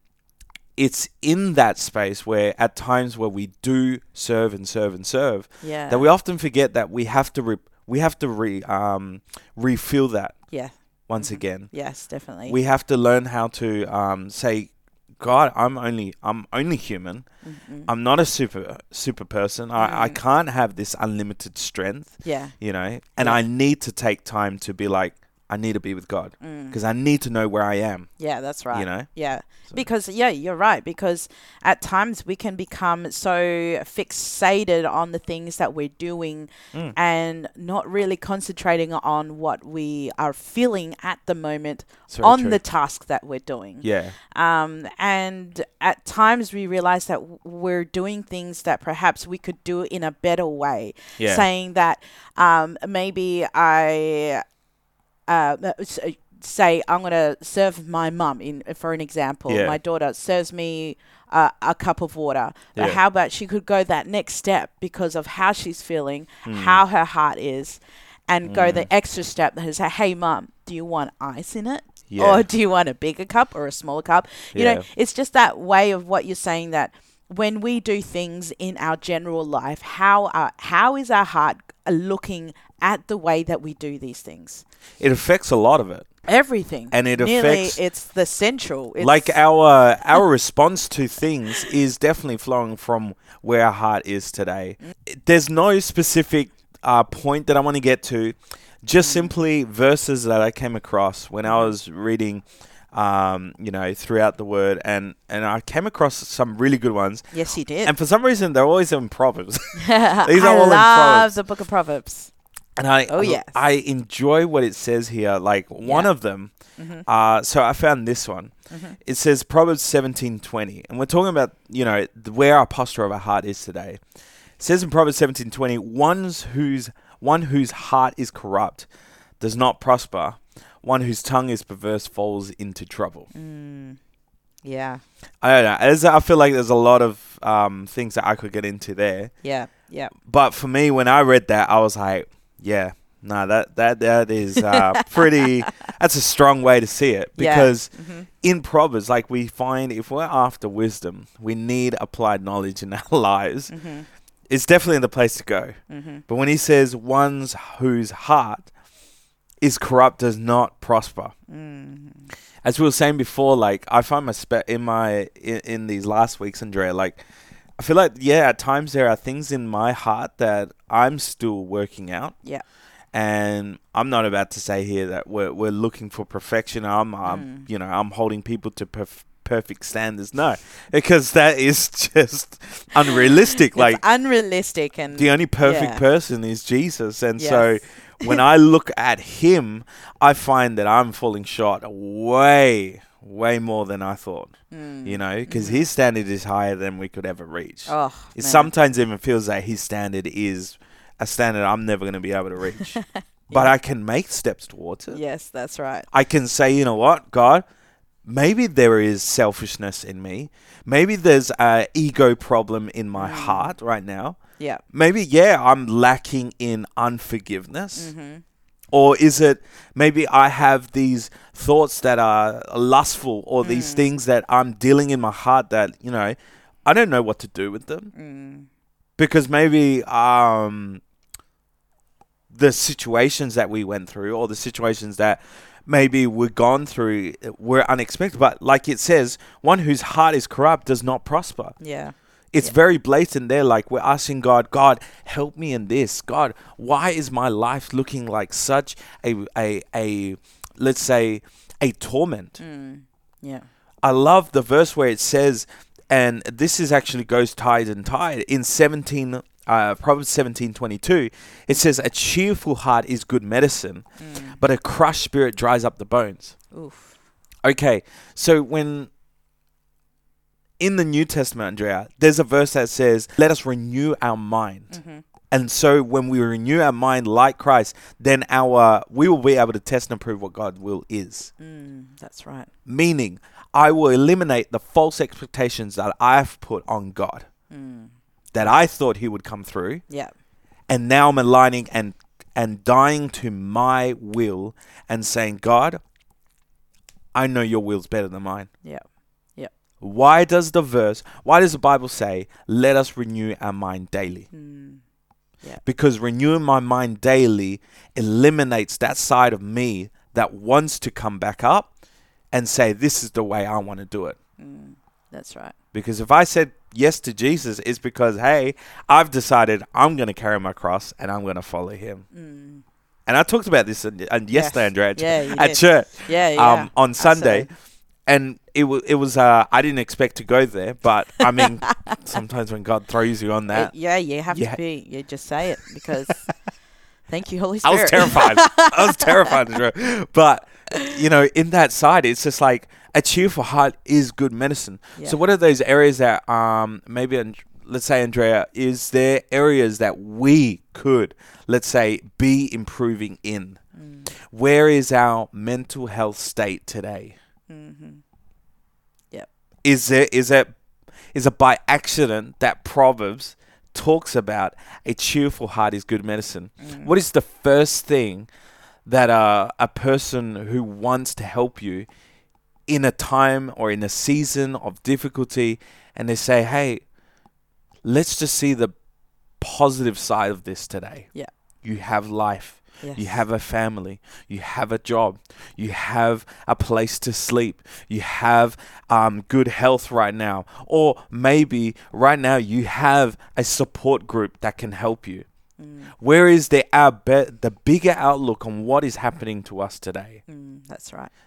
it's in that space where at times where we do serve and serve and serve yeah. that we often forget that we have to re- we have to re- um, refill that yeah. once Mhm. again. Yes. Definitely. We have to learn how to um, say, God, I'm only I'm only human. Mhm. I'm not a super super person. I, I Mhm. can't have this unlimited strength, yeah. you know. And Yeah. I need to take time to be like, I need to be with God Mm. because I need to know where I am. Yeah. That's right. Mm-hmm. You know. Yeah. So- Because, yeah, you're right. Because at times we can become so fixated on the things that we're doing Mm. and not really concentrating on what we are feeling at the moment It's very on true. the task that we're doing. yeah, Um, and at times we realize that w- we're doing things that perhaps we could do in a better way. yeah, Saying that um, maybe I. Uh, s- uh, say I'm gonna serve my mum in for an example. Yeah. My daughter serves me uh, a cup of water, but Yeah. how about she could go that next step because of how she's feeling, Hmm. how her heart is, and go the extra step and say, "Hey, mum, do you want ice in it?" yeah. or do you want a bigger cup or a smaller cup? You Yeah. know, it's just that way of what you're saying that when we do things in our general life, how are, how is our heart uh, looking at the way that we do these things? it affects a lot of it, Everything. and it Nearly, affects it's the central. It's, like uh, our our response to things is definitely flowing from where our heart is today. Mm. There's no specific uh, point that I want to get to, just Mm. simply verses that I came across when Mm-hmm. I was reading, um, you know, throughout the Word, and and I came across some really good ones. yes, you did. And for some reason, they're always in Proverbs. I all in love Proverbs. the book of Proverbs. And I, Oh, I- yes. I enjoy what it says here. Like one of them, Mm-hmm. uh, so I found this one. It says Proverbs seventeen twenty, and we're talking about you know th- where our posture of our heart is today. It says in Proverbs seventeen twenty, one's whose one whose heart is corrupt does not prosper. One whose tongue is perverse falls into trouble. Mm. Yeah. I don't know. As I feel like there's a lot of um, things that I could get into there. Yeah. Yeah. But for me, when I read that, I was like, yeah, nah, that that that is uh, pretty. That's a strong way to see it Yeah. because Mhm. in Proverbs, like we find, if we're after wisdom, we need applied knowledge in our lives. Mhm. It's definitely the place to go. Mhm. But when he says, "One's whose heart is corrupt does not prosper," Mm. as we were saying before, like I find my spe- in my in, in these last weeks, Andrea, like I feel like yeah, at times there are things in my heart that I'm still working out. Yeah. And I'm not about to say here that we're we're looking for perfection. I'm, I'm Mm. you know I'm holding people to perf- perfect standards. No, because that is just unrealistic. like it's unrealistic and the only perfect Yeah. person is Jesus. And Yes. so when I look at him, I find that I'm falling short way, way more than I thought, Mm. you know, because his standard is higher than we could ever reach. Oh, it man. sometimes even feels like his standard is a standard I'm never going to be able to reach. But I can make steps towards it. yes, that's right. I can say, you know what, God, maybe there is selfishness in me. Maybe there's a ego problem in my Mm. heart right now Yeah. maybe yeah i'm lacking in unforgiveness hmm or is it maybe i have these thoughts that are lustful or these things that i'm dealing in my heart that you know i don't know what to do with them Mm. because maybe um the situations that we went through or the situations that maybe we're gone through were unexpected but like it says one whose heart is corrupt does not prosper Yeah. it's very blatant there. Like we're asking God, God, help me in this. God, why is my life looking like such a a a let's say a torment? Mm. Yeah. I love the verse where it says, and this is actually goes tied and tied in seventeen. Uh, Proverbs seventeen twenty two, it says, "A cheerful heart is good medicine, Mm. but a crushed spirit dries up the bones." Oof. Okay, so when in the New Testament, Andrea, there's a verse that says, "Let us renew our mind." hmm And so when we renew our mind like Christ, then our we will be able to test and prove what God will is. Mm. That's right. Meaning, I will eliminate the false expectations that I've put on God Mm. that I thought he would come through, Yeah. and now I'm aligning and and dying to my will and saying, "God, I know your will's better than mine." Yeah. Why does the verse, why does the Bible say, let us renew our mind daily? Mm. Because renewing my mind daily eliminates that side of me that wants to come back up and say, this is the way I want to do it. Mm. That's right. Because if I said yes to Jesus, it's because, hey, I've decided I'm going to carry my cross and I'm going to follow him. Mm. And I talked about this in, and yesterday, Andrea, at, Yeah, you at did. church Yeah. Yeah. um, on Sunday. And it, w- it was, uh, I didn't expect to go there, but I mean, sometimes when God throws you on Uh, that, yeah, you have Yeah. to be. You just say it because. thank you, Holy I Spirit. was terrified. I was terrified. Andrew. But you know, in that side, it's just like a cheerful heart is good medicine. Yeah. So, what are those areas that um maybe And- let's say Andrea is there areas that we could let's say be improving in? Mm. Where is our mental health state today? mm-hmm. Is there is it is it by accident that Proverbs talks about a cheerful heart is good medicine? Mm. What is the first thing that uh, a person who wants to help you in a time or in a season of difficulty and they say, hey, let's just see the positive side of this today? Yeah. You have life. Yes. You have a family. You have a job. You have a place to sleep. You have um, good health right now. Or maybe right now you have a support group that can help you. Mm, Where is the our be- the bigger outlook on what is happening to us today? mm, that's right.